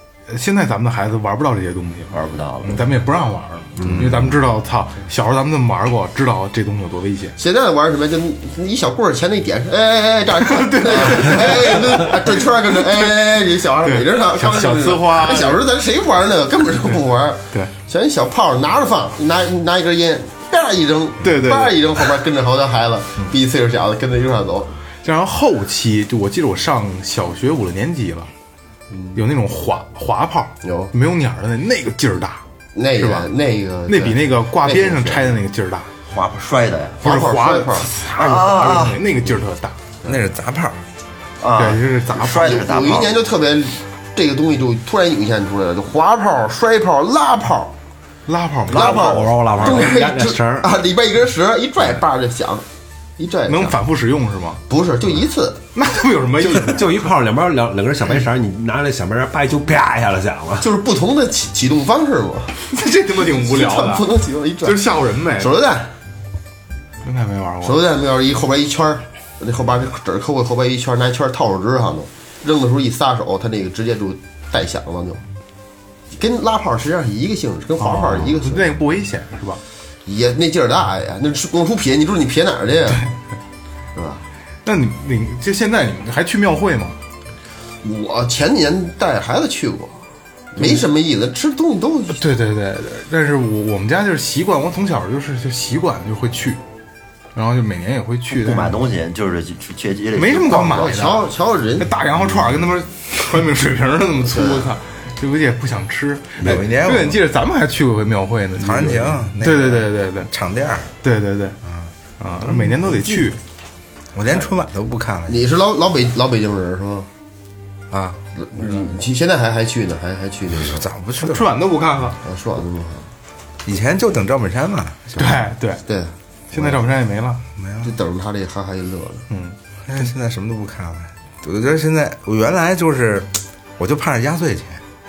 呃现在咱们的孩子玩不到这些东西，玩不到了，嗯咱们也不让玩了，嗯因为咱们知道，操，小时候咱们这么玩过，知道这东西有多危险。现在玩什么？就一小棍儿前那一点，哎哎哎，这 样，对对，哎哎，转圈儿跟着，哎哎哎，这小孩围着他，小时候咱谁玩呢？根本就不玩。全小炮拿着放，拿拿一根烟，叭一扔，叭一扔，后边跟着好多孩子，嗯比岁数小的跟着一块走。然后后期，就我记得我上小学五六年级了，有那种滑滑炮，嗯有没有鸟儿的那那个劲儿大，那个呃那个那比那个挂边上拆的那个劲儿大，滑摔的呀不是滑炮滑摔的，呲炮啊滑的啊那个那个劲儿特大，那是砸炮，啊！对，就是砸炮摔的是大有一炮年，就特别，这个东西就突然涌现出来了，就滑炮、摔炮、拉炮。拉炮，拉炮，我说我拉炮中间压一那绳儿啊，里边一根绳儿一拽，叭就响，一拽能响反复使用是吗？不是就一次，那他妈有什 么意思？就一炮，两边两两根小白绳，你拿那小白绳叭就啪一下就响了。就是不同的启启动方式嘛， 这他妈挺无聊 的，不同启动一拽就是，吓唬人呗。手榴弹，应该没玩手过，榴弹没有一后边一圈儿，那后边这儿扣过后边一圈儿，拿一圈儿套手指上头，扔的时候一撒手，它那个直接就带响了就。跟拉炮实际上是一个性质，跟滑炮是哦一个性质，那个不危险是吧？也那劲儿大哎呀，那是光出撇，你知道你撇哪儿去啊呀？是吧？那你你就现在你还去庙会吗？我前年带孩子去过，没什么意思，吃东西都对对对对，但是我我们家就是习惯，我从小就是就习惯就会去，然后就每年也会去，不买但东西就是去去去街里没什么可买的瞧瞧人那大羊肉串儿跟他妈宽面水瓶儿那么粗，我操！这不也不想吃。哎有一年我对，你记得咱们还去过回庙会呢，陶然亭那对个对对对对场店儿，对对对，啊，每年都得去。我连春晚都不看了你是老老北老北京人是吗？啊，你嗯去现在还还去呢，还还去那个早不去了，春晚都不看了，啊，说完了吗？以前就等赵本山嘛，是吧对对，对，现在赵本山也没了。没哎有就等着他这哈哈一乐呢。但哎是现在什么都不看了。我觉得现在我原来就是，我就盼着压岁钱，